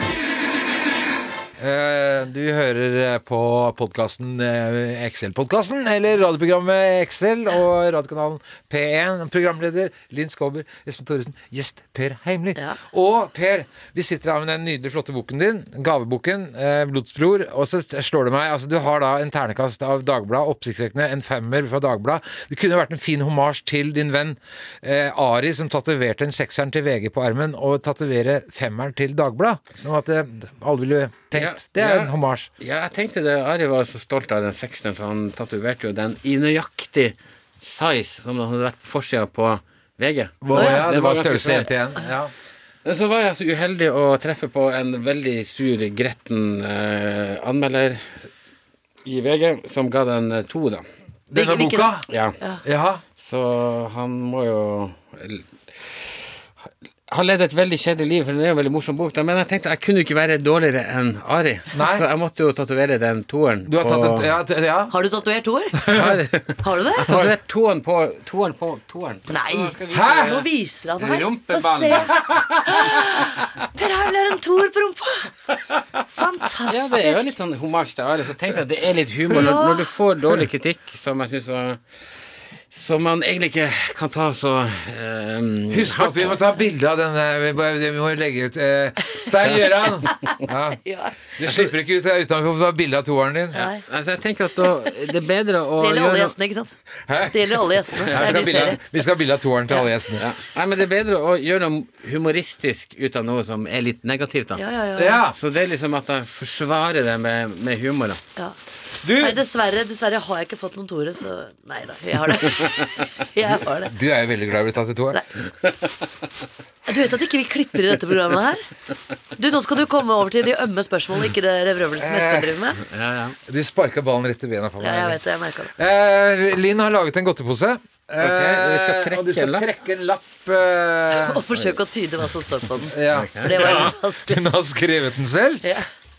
Eh, Du hører eh, på podkasten Excel-podkasten, eller radioprogrammet Excel og radiokanalen P1. Programleder Linn Skåber, Espen Thoresen, gjest Per Heimly. Ja. Og Per, vi sitter her med den nydelig flotte boken din, gaveboken, eh, Blodsbror. Og så slår det meg, altså du har da en ternekast av Dagbladet, oppsiktsvekkende, en femmer fra Dagbladet. Det kunne vært en fin homasj til din venn eh, Ari, som tatoverte en sekseren til VG på armen, og tatovere femmeren til Dagbladet. Sånn at eh, alle ville tenkt. Ja, Det er ja. en homasj. Ja, jeg tenkte det. Ari var så stolt av den seksten, for han tatoverte jo den i nøyaktig size som den hadde vært på forsida på VG. Å ja, det var ganske størrelse svær. 1 til 1. Ja. Men så var jeg så uheldig å treffe på en veldig sur, gretten eh, anmelder i VG som ga den eh, to, da. Denne Hvilken- boka? Ja. Ja. Så han må jo l- har levd et veldig kjedelig liv, for det er jo en veldig morsom bok. da, Men jeg tenkte jeg kunne jo ikke være dårligere enn Ari, Nei. så jeg måtte jo tatovere den toeren. Du har tatt en Ja. t- ja. Har du tatovert toer? en Har du det? Tatovert toeren på toeren på toeren. Nei. Så skal vi- Hæ? Nå viser han her. Få se. Rumpeballen. Per Haugl har en toer på rumpa! Ja, det er jo Fantastisk. litt sånn hommage til Ari. Så tenk deg at det er litt humor når, når du får dårlig kritikk, som jeg syns var Som man egentlig ikke kan ta så eh, Husk at vi må ta bilde av denne. Vi må, vi må legge ut eh, Stein Gjøran! Ja. Ja. Du slipper ikke ut uten å få bilde av toeren din. Nei. Altså, jeg tenker at da, det er bedre å Det gjelder alle gjøre gjestene, ikke sant? Hæ? Det gjelder alle Ja, gjestene. vi, Det skal er ny ha bilde av, serie. vi skal ha bilde av toeren til alle gjestene. ja. Nei, men det er bedre å gjøre noe humoristisk ut av noe som er litt negativt, da. Ja, ja, ja. Ja. Så det er liksom at jeg forsvarer det med, med humor, da. ja. Du, Nei, dessverre, dessverre har jeg ikke fått noen toere, så Nei da, jeg har det. Jeg har det. du er jo veldig glad i å bli tatt i toeren. Du vet at ikke vi klipper i dette programmet her? Du, Nå skal du komme over til de ømme spørsmålene, ikke det røvrøvlet som Eh. Espen driver med. Ja, ja. Du sparka ballen rett i bena på meg. Ja, jeg vet det, jeg merket det. Eh, Linn har laget en godtepose. vi skal trekke Eh, og du skal en lapp. trekke en lapp. eh, Og forsøk å tyde hva som står på den. ja. For det var litt vanskelig. Hun har skrevet den selv. Ja.